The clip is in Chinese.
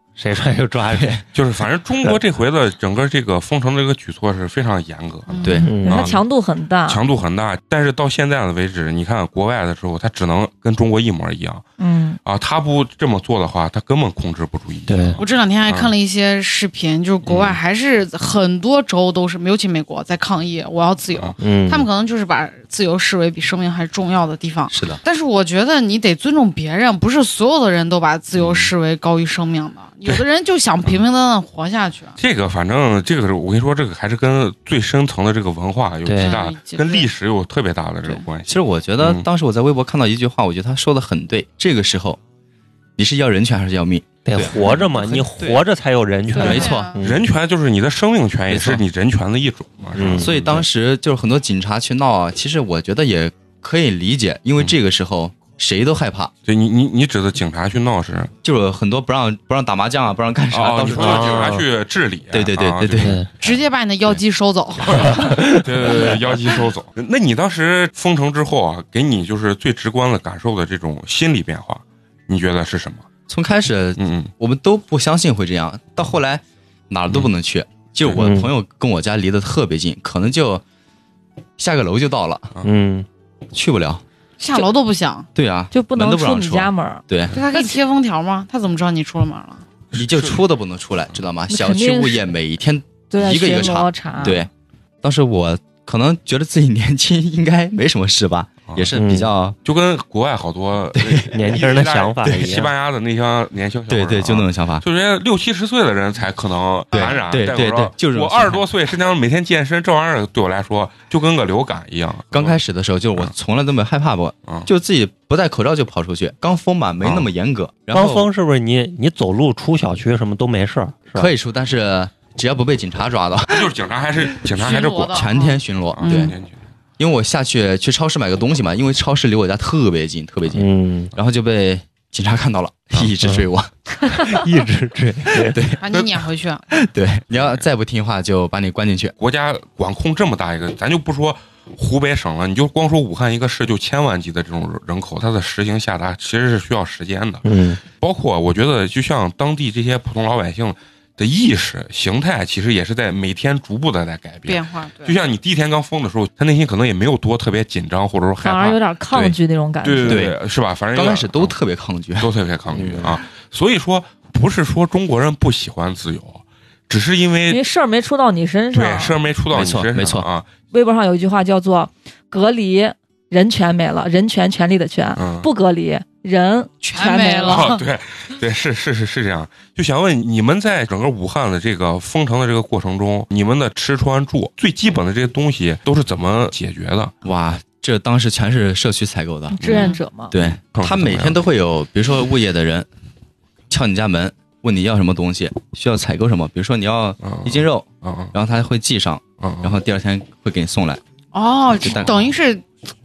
谁出来就抓谁。就是反正中国这回的整个这个封城的这个举措是非常严格的，嗯 对对嗯 它强度很大。强度很大。但是到现在的为止，你看国外的时候，它只能跟中国一模一样嗯，啊，他不这么做的话，他根本控制不住疫情。对我这两天还看了一些视频，就是国外还是很多州都是，尤其美国在抗议我要自由，嗯嗯，他们可能就是把自由视为比生命还重要的地方。是的，但是我觉得你得尊重别人，不是所有的人都把自由视为高于生命的，有的人就想平平淡淡地活下去。这个反正这个是我跟你说，这个还是跟最深层的这个文化有对极大嗯，跟历史有特别大的这个对关其系。实我觉得嗯当时我在微博看到一句话，我觉得他说的很对。这个时候，你是要人权还是要命？得对活着嘛，很你对活着才有人权。没错嗯人权就是你的生命权，也是没错你人权的一种嘛，是吧嗯？所以当时就是很多警察去闹啊，其实我觉得也可以理解，因为这个时候谁都害怕，对你你你指的警察去闹事，就是很多不让不让打麻将啊，不让干啥，哦，到你处说都的是警啊察去治理，对对对啊对对对，直接把你的药剂收走。对对对， 妖姬收走。那你当时封城之后啊，给你就是最直观的感受的这种心理变化，你觉得是什么？从开始嗯我们都不相信会这样，到后来哪儿都不能去。就我嗯朋友跟我家离得特别近，可能就下个楼就到了，嗯，去不了。下楼都不想，对啊，就不能门都不出让你出家门儿。 对，对他给你贴封条吗？他怎么知道你出了门了？你就出都不能出来，知道吗？那小肯区定物是业每天对啊，一个一个巡查逻查。 对，当时我可能觉得自己年轻，应该没什么事吧，啊也是比嗯较就跟国外好 多年轻人的想法对一西班样。牙的那些年轻小伙儿对啊对，就那种想法。就人家六七十岁的人才可能对感染。对戴口对罩对就是这我种二十多岁，实际上每天健身，这玩意儿对我来说就跟个流感一样。 刚开始的时候，就我啊从来都没害怕过嗯，就自己不戴口罩就跑出去。刚封嘛，没那么严格，然后啊刚封是不是你你走路出小区什么都没事儿？是吧可以出，但是只要不被警察抓到，嗯就是警察还是警察还是管巡逻的全天巡逻。嗯啊对全，天去因为我下去去超市买个东西嘛，因为超市离我家特别近，特别近，嗯，然后就被警察看到了，一直追我。一直追。对，把你撵回去。啊嗯 对，你要再不听话，就把你关进去。国家管控这么大一个，咱就不说湖北省了，你就光说武汉一个市就千万级的这种人口，它的实行下达其实是需要时间的。嗯，包括我觉得，就像当地这些普通老百姓的意识形态，其实也是在每天逐步的在改变。变化，对，就像你第一天刚封的时候，他内心可能也没有多特别紧张，或者说害反而有怕，点抗拒那种感觉。对对对，是吧？反正有刚点开始都特别抗嗯拒，都特别抗拒啊。所以说，不是说中国人不喜欢自由，只是因因为为事儿没出到你身上对，事儿没出到你身上没错没错啊。微博上有一句话叫做“隔离人权没了，人权权利的权，嗯，不隔离人全没没了了。哦，对，对，是是是是这样。就想问你们在整个武汉的这个封城的这个过程中，你们的吃穿住最基本的这些东西都是怎么解决的？哇，这当时全是社区采嗯购的。 志愿者嘛。对嗯他每天都会有，比如说物业的人敲你家门，问你要什么东西，需要采购什么。比如说你要嗯一斤肉，嗯嗯然后他会记上，嗯，嗯然后第二天会给你送来。哦就蛋，糕等于是